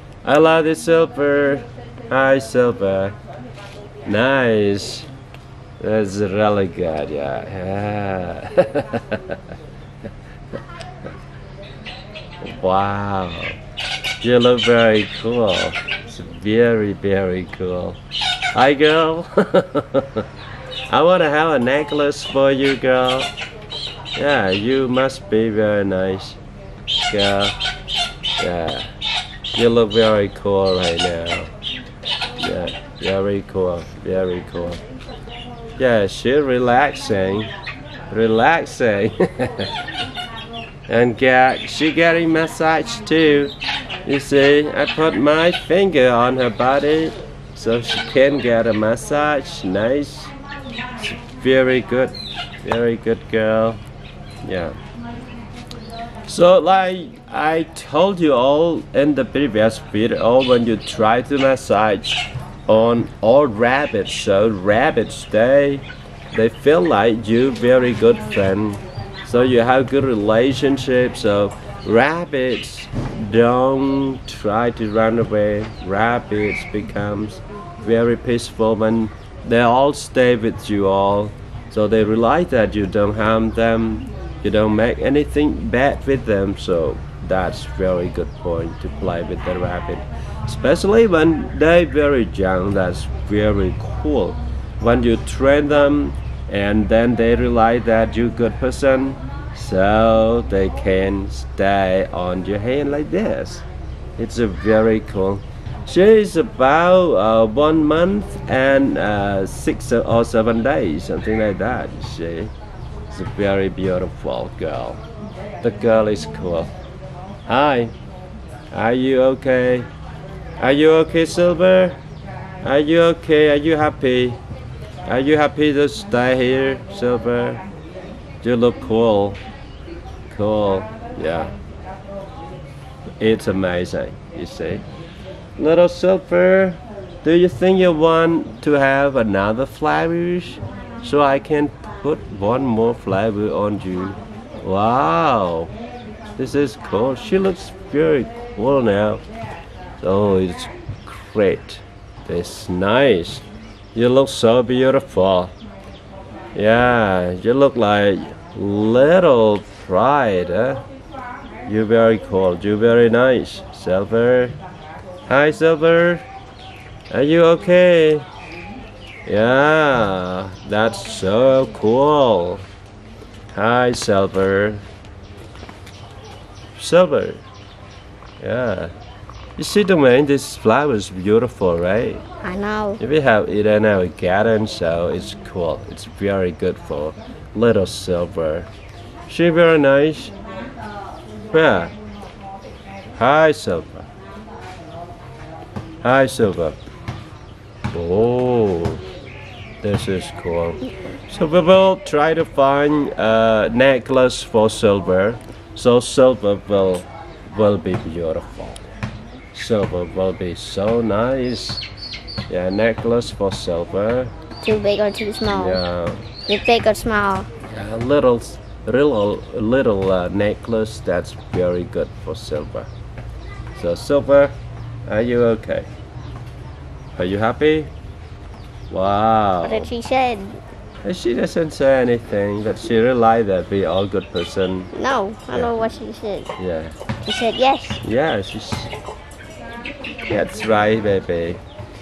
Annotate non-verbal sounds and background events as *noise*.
I love the silver. Hi, silver. Nice. That's really good. Yeah. *laughs* yeah. Wow. You look very cool. It's very, very cool. Hi, girl. *laughs* I want to have a necklace for you, girl. Yeah, you must be very nice, girl. Yeah, you look very cool right now. Yeah, very cool, very cool. Yeah, she's relaxing, relaxing. *laughs* and get she getting massage too. You see, I put my finger on her body so she can get a massage. Nice, very good, very good girl yeah so like I told you all in the previous video when you try to massage on all rabbits so rabbits they they feel like you very good friend so you have good relationship so rabbits don't try to run away. Rabbits becomes very peaceful when they all stay with you all. So they realize that you don't harm them you don't make anything bad with them. So that's very good point to play with the rabbit. Especially when they're very young that's very cool. When you train them and then they realize that you're good person so they can stay on your hand like this it's a very cool she's about uh, one month and uh, six or seven days something like that she is a very beautiful girl. The girl is cool. Hi. Are you okay? Are you okay, Silver? Are you okay? Are you happy? Are you happy to stay here, Silver? You look cool. Cool. Yeah. It's amazing, you see. Little Silver, do you think you want to have another flourish so I can put one more flavor on you. Wow, this is cool. She looks very cool now. Oh, it's great. It's nice. You look so beautiful. Yeah, you look like little pride. Huh? You're very cool. You're very nice. Silver. Hi, Silver. Are you okay? Yeah, that's so cool. Hi, Silver. Silver. Yeah. You see the man, this flower is beautiful, right? I know. We have it in our garden, so it's cool. It's very good for little Silver. She very nice. Yeah. Hi, Silver. Hi, Silver. Oh. This is cool. So we will try to find a necklace for silver. So silver will will be beautiful. Silver will be so nice. Yeah, necklace for silver. Too big or too small? Yeah. Too big or small? a little, little, little uh, necklace that's very good for silver. So silver, are you okay? Are you happy? Wow. What did she say? She doesn't say anything, but she realized that we all good person. No, I Yeah. know what she said. Yeah. She said yes. Yeah, she's. That's right, baby.